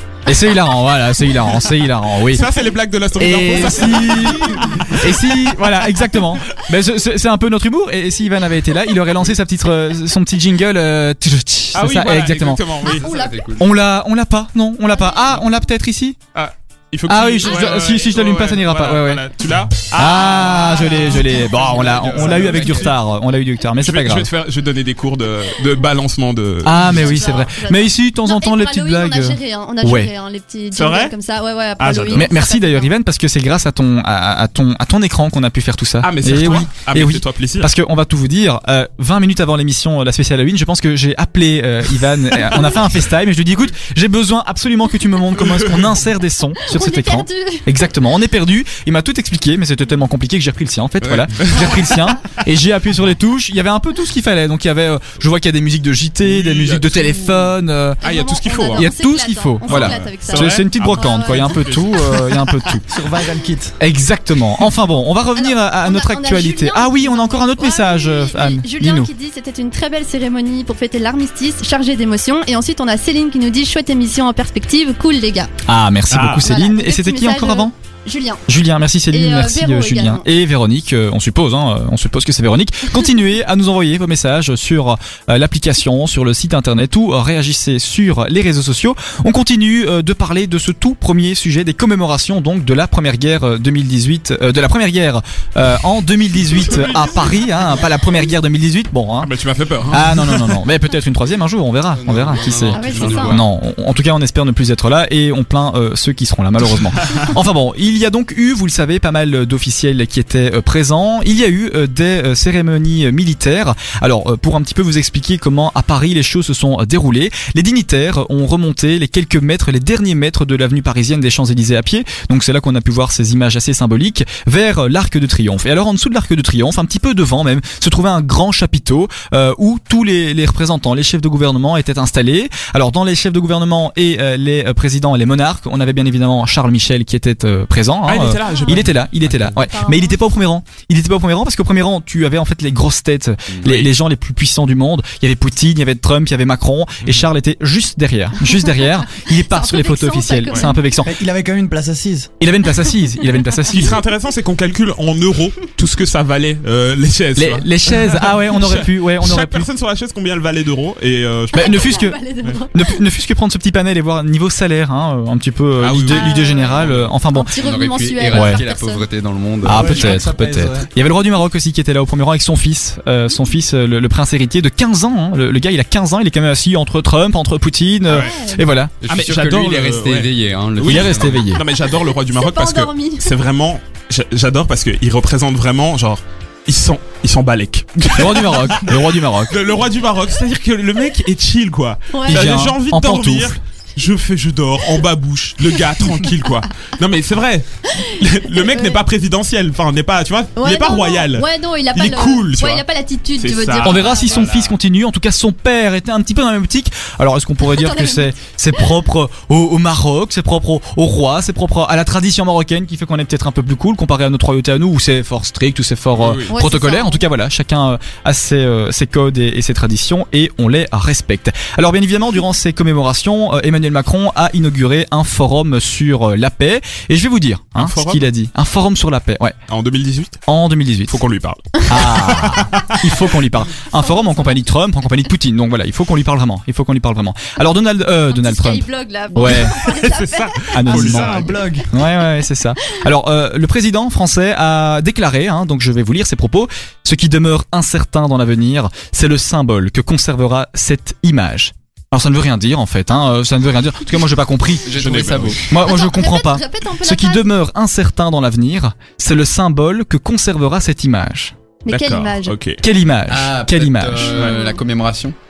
Et c'est hilarant, voilà, c'est hilarant, c'est hilarant, oui. ça c'est les blagues de la story Et d'info, ça, si, et si, voilà, exactement. Ben, ce- ce- c'est un peu notre humour. Et, si Ivan avait été là, il aurait lancé sa petite, euh, son petit jingle. euh, tch, tch, tch, ah c'est oui, ça, voilà, exactement. oui. Ah, oula. On l'a, on l'a pas, non, on l'a pas. Ah, on l'a peut-être ici. Il faut Ah que tu- oui, je- je- si- si je l'allume pas, ça n'ira voilà, pas, ouais, ouais. voilà. Tu l'as Ah, je l'ai, je l'ai. Bon, on l'a, on l'a eu avec du retard. On l'a eu du retard, mais je c'est pas vais, je grave. vais te faire, je vais te donner des cours de, de balancement de. Ah, mais oui, c'est vrai. Mais ici, de temps en Non, temps, et les pour petites Halloween, blagues. On a géré, hein, on a Ouais. géré hein, les petits C'est vrai jingles comme ça. Ouais, ouais, après Ah, Halloween, j'adore. Mais ça merci passe d'ailleurs, bien. Ivan, parce que c'est grâce à ton, à, à ton, à ton écran qu'on a pu faire tout ça. Ah, mais Eh c'est toi. oui. Ah, Eh mais oui. c'est toi plaisir. Parce qu'on va tout vous dire, euh, 20 minutes avant l'émission, euh, la spéciale Halloween, je pense que j'ai appelé euh, Ivan, euh, on a fait un FaceTime et je lui ai dit écoute, j'ai besoin absolument que tu me montres comment est-ce qu'on insère des sons sur On cet est écran. perdu. Exactement, on est perdu. Il m'a tout expliqué, mais c'était tellement compliqué que j'ai repris le sien. En fait, Ouais. voilà, j'ai repris le sien et j'ai appuyé sur les touches. Il y avait un peu tout ce qu'il fallait. Donc il y avait, euh, je vois qu'il y a des musiques de JT, des Oui, il y musiques a de tout. téléphone. euh, Ah, il y a tout ce qu'il On faut, hein. adore, Il y a on tout ce qu'il s'éclate, hein. faut, On voilà. s'éclate avec ça. C'est c'est c'est une petite Ah, brocante, ouais. quoi. Il y a un peu de tout, euh, il y a un peu de tout. Survival kit. Exactement. Enfin bon, on va revenir Alors, à, à on a- notre on a actualité. Julien ah oui, qui on a nous encore un autre envoie- message, Ouais, euh, oui, Anne. oui. Julien Dis-nous. qui dit c'était une très belle cérémonie pour fêter l'armistice, chargée d'émotions. Et ensuite, on a Céline qui nous dit chouette émission en perspective, cool les gars. Ah, merci Ah. beaucoup Céline. Voilà, Et c'était petit qui message, encore euh, avant Julien. Julien, merci Céline, Et, euh, merci Véro euh, Julien. également. Et Véronique, euh, on suppose, hein, euh, on suppose que c'est Véronique. Continuez à nous envoyer vos messages sur euh, l'application, sur le site internet ou euh, réagissez sur les réseaux sociaux. On continue euh, de parler de ce tout premier sujet des commémorations donc de la première guerre euh, 2018, euh, de la première guerre euh, en 2018 à Paris, hein, pas la première guerre 2018, bon. Hein. Ah, bah, tu m'as fait peur. hein. Ah non non non non, mais peut-être une troisième un jour, on verra, on verra, qui sait. Ah ouais, c'est ça. Non, on- en tout cas, on espère ne plus être là et on plaint euh, ceux qui seront là, malheureusement. enfin bon, il Il y a donc eu, vous le savez, pas mal d'officiels qui étaient euh, présents. Il y a eu euh, des euh, cérémonies euh, militaires. Alors, euh, pour un petit peu vous expliquer comment à Paris les choses se sont euh, déroulées, les dignitaires ont remonté les quelques mètres, les derniers mètres de l'avenue parisienne des Champs-Élysées à pied. Donc, c'est là qu'on a pu voir ces images assez symboliques vers euh, l'Arc de Triomphe. Et alors, en dessous de l'Arc de Triomphe, un petit peu devant même, se trouvait un grand chapiteau euh, où tous les, les représentants, les chefs de gouvernement étaient installés. Alors dans les chefs de gouvernement et euh, les euh, présidents et les monarques, on avait bien évidemment Charles Michel qui était euh, présent. hein, Ah, il était là, j'ai pas il était là, il était là, ouais. Mais il n'était pas au premier rang. Il n'était pas au premier rang parce qu'au premier rang, tu avais en fait les grosses Mm, têtes, les, les gens les plus puissants du monde. Il y avait Poutine, il y avait Trump, il y avait Macron, Mm. et Charles était juste derrière, juste derrière. Il est C'est pas un sur peu les photos vexant, ça, officielles. quand C'est un peu vexant. Il avait quand même une place assise. Il avait une place assise. Il avait une place Ce qui assise. serait intéressant, c'est qu'on calcule en euros tout ce que ça valait euh, les chaises. tu Les, vois. les chaises. Ah ouais, on aurait pu. Ouais, on Chaque aurait pu. personne sur la chaise, combien elle valait d'euros Et euh, je Bah, ne fût-ce que Palais de Bourbon. ne, ne fût-ce que prendre ce petit panel et voir niveau salaire, hein, euh, un petit peu euh, Ah oui, l'idée oui. l'idée générale. euh, enfin bon. Un petit On revenu aurait pu mensuel. éradiquer par la personne. pauvreté dans le monde. Ah Ouais, je crois que peut-être, ça pèse, peut-être. ouais. Il y avait le roi du Maroc aussi qui était là au premier rang avec son fils, euh, son fils euh, le, le prince héritier de 15 ans. hein. Le, le gars il a 15 ans, il est quand même assis entre Trump, entre Poutine, euh, et voilà. Je Ah, suis mais sûr que j'adore lui, il est le- resté ouais. éveillé. Hein, le il est fils. resté éveillé. Non mais j'adore le roi du Maroc pas parce que endormi. c'est vraiment j'a- j'adore parce que il représente vraiment genre ils sont ils sont balèques. Le roi du Maroc, le roi du Maroc. Le, le roi du Maroc, c'est-à-dire que le mec est chill quoi. Ouais. Il J'ai vient envie de en dormir. pantoufles. Je fais, je dors en babouche. Le gars tranquille quoi. Non mais c'est vrai. Le, le mec Ouais. n'est pas présidentiel. Enfin, n'est pas, tu vois, il Ouais, n'est pas non, non. royal. Ouais, non, il a pas Il est le- cool, tu ouais, vois. il a pas l'attitude, C'est tu veux ça. dire. oh, On verra si son Voilà. fils continue. En tout cas, son père était un petit peu dans la même optique. Alors, est-ce qu'on pourrait dire que c'est c'est propre au, au Maroc, c'est propre au, au roi, c'est propre à la tradition marocaine qui fait qu'on est peut-être un peu plus cool comparé à notre royauté à nous où c'est fort strict ou c'est fort euh, Oui, oui. Ouais, c'est protocolaire. ça. En tout cas, voilà, chacun euh, a ses, euh, ses codes et, et ses traditions et on les respecte. Alors, bien évidemment, durant ces commémorations, euh, Emmanuel Macron a inauguré un forum sur euh, la paix et je vais vous dire hein, Un ce forum qu'il a dit. Un forum sur la paix, ouais, En 2018, en 2018. faut qu'on lui parle. Ah, il faut qu'on lui parle. Un forum en compagnie de Trump, en compagnie de Poutine. Donc voilà, il faut qu'on lui parle vraiment. Il faut qu'on lui parle vraiment. Alors Donald, euh, Un Donald petit Trump. Skyblog, là. Ouais, c'est ça. Ah, c'est anonymement. ça, un blog. Ouais, ouais, ouais, c'est ça. Alors, euh, le président français a déclaré, hein, donc je vais vous lire ses propos, ce qui demeure incertain dans l'avenir, c'est le symbole que conservera cette image. Alors ça ne veut rien dire en fait, hein, euh, ça ne veut rien dire. En tout cas, moi j'ai pas compris. J'ai bah trouvé n'ai ça pas- beau. Moi, moi Oh, je Attends, comprends répète- pas. répète un peu Ce la qui phrase. demeure incertain dans l'avenir, c'est le symbole que conservera cette image. Mais quelle D'accord, image Ok. Quelle image Ah, Quelle peut-être, image euh, La commémoration.